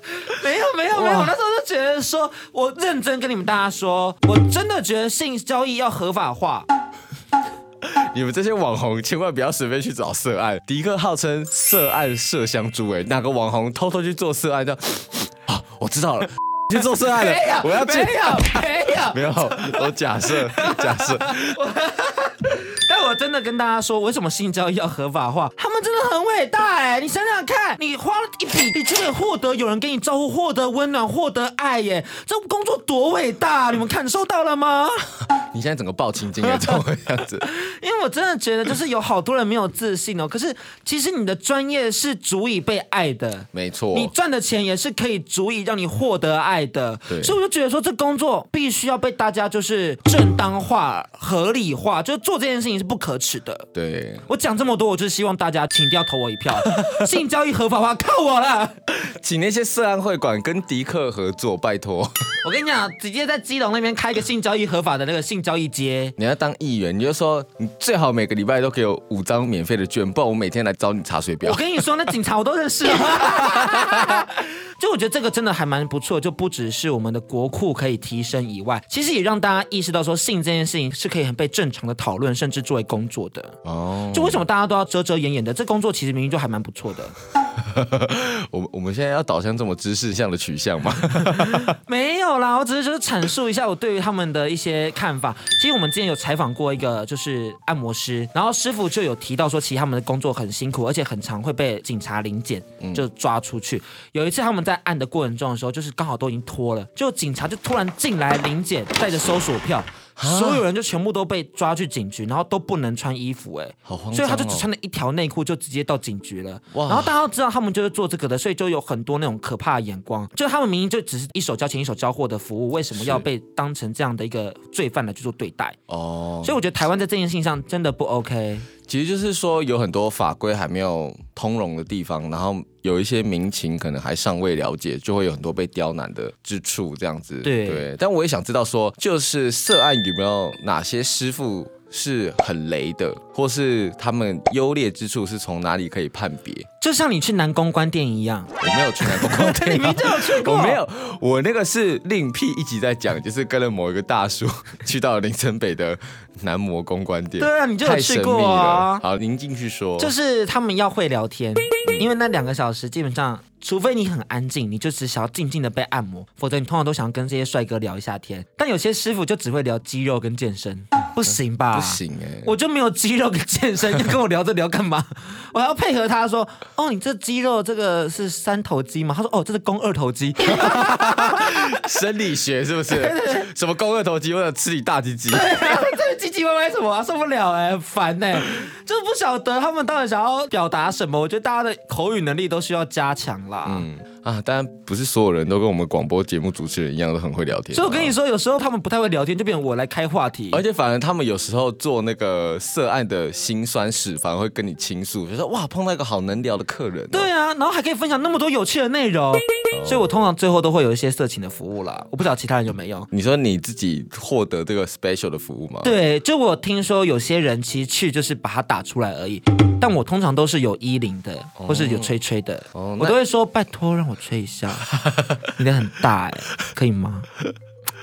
没有没有没有，哇我那时候就觉得说，我认真跟你们大家说，我真的觉得性交易要合法化。你们这些网红千万不要随便去找涉案。迪克号称涉案麝香猪，哎，哪个网红偷偷去做涉案的？ 啊，我知道了， 去做涉案了，我要去没。有没有， 没有，我假设假设，但我真的跟大家说，为什么性交易要合法化？他们真的很伟大哎、你想想看，你花了一笔，你就可以获得有人给你照顾，获得温暖，获得爱耶、这工作多伟大、你们感受到了吗？你现在整个爆青筋哎，怎么会这样子？ 因为我真的觉得，就是有好多人没有自信哦。可是其实你的专业是足以被爱的。没错，你赚的钱也是可以足以让你获得爱的，对所以我就觉得说，这工作必须要被大家就是正当化、合理化，就是做这件事情是不可耻的。对，我讲这么多，我就是希望大家请一定要投我一票，性交易合法化靠我了。请那些涉案会馆跟迪克合作，拜托。 我跟你讲，直接在基隆那边开一个性交易合法的那个性交易街，你要当议员，你就说你最好每个礼拜都给我五张免费的券，不然我每天来找你查水表我。跟你说，那警察我都认 识。就我觉得这个真的还蛮不错，就不只是我们的国库可以提升以外，其实也让大家意识到说性这件事情是可以很被正常的讨论，甚至作为工作的。哦，就为什么大家都要遮遮掩掩的？这工作其实明明就还蛮不错的。我们我们现在要导向这么知识向的取向吗？ 没有啦，我只是就是阐述一下我对于他们的一些看法。其实我们之前有采访过一个就是按摩师，然后师傅就有提到说，其实他们的工作很辛苦，而且很常会被警察临检嗯就抓出去。有一次他们在按的过程中的时候，就是刚好都已经脱了，就警察就突然进来临检，带着搜索票。啊所有人就全部都被抓去警局，然后都不能穿衣服、哎，好慌张哦所以他就只穿了一条内裤就直接到警局了。哇然后大家都知道他们就是做这个的，所以就有很多那种可怕的眼光，就他们明明就只是一手交钱一手交货的服务，为什么要被当成这样的一个罪犯来去做对待？哦，所以我觉得台湾在这件事情上真的不 OK。其实就是说有很多法规还没有通融的地方，然后有一些民情可能还尚未了解，就会有很多被刁难的之处，这样子。对但我也想知道说，就是涉案有没有哪些师傅是很雷的，或是他们优劣之处是从哪里可以判别？就像你去南公关店一样，我没有去南宫光 你明明就有去过，我没。有，我那个是另辟一集在讲，就是跟了某一个大叔去到了林森北的南模公关店。对啊你就有太去神过秘啊了好，您进去说。就是他们要会聊天，因为那两个小时基本上，除非你很安静，你就只想要静静的被按摩，否则你通常都想要跟这些帅哥聊一下天。但有些师傅就只会聊肌肉跟健身，不行欸吧？不。行哎、我就没有肌肉跟健身，要跟我聊这聊干嘛？我还要配合他说，哦，你这肌肉这个是三头肌吗？他说，哦，这是肱二头肌。 哎生理学是不是？ 什么肱二头肌或者吃你大鸡鸡？这唧唧歪歪什么啊？受不了哎、很烦哎、就是不晓得他们到底想要表达什么。我觉得大家的口语能力都需要加强啦。嗯啊，当然不是所有人都跟我们广播节目主持人一样都很会聊天。所以我跟你说，说，有时候他们不太会聊天，就变成我来开话题。而且反而他们有时候做那个涉案的辛酸史，反而会跟你倾诉，就说哇，碰到一个好能聊的客人、哦。对啊，然后还可以分享那么多有趣的内容，哦所以我通常最后都会有一些色情的服务啦。我不知道其他人有没有。你说你自己获得这个 special 的服务吗？，对，就我听说有些人其实去就是把它打出来而已，但我通常都是有衣领的，或是有吹吹的，哦我那都会说拜托让我吹一 下，你的很大哎、可以吗？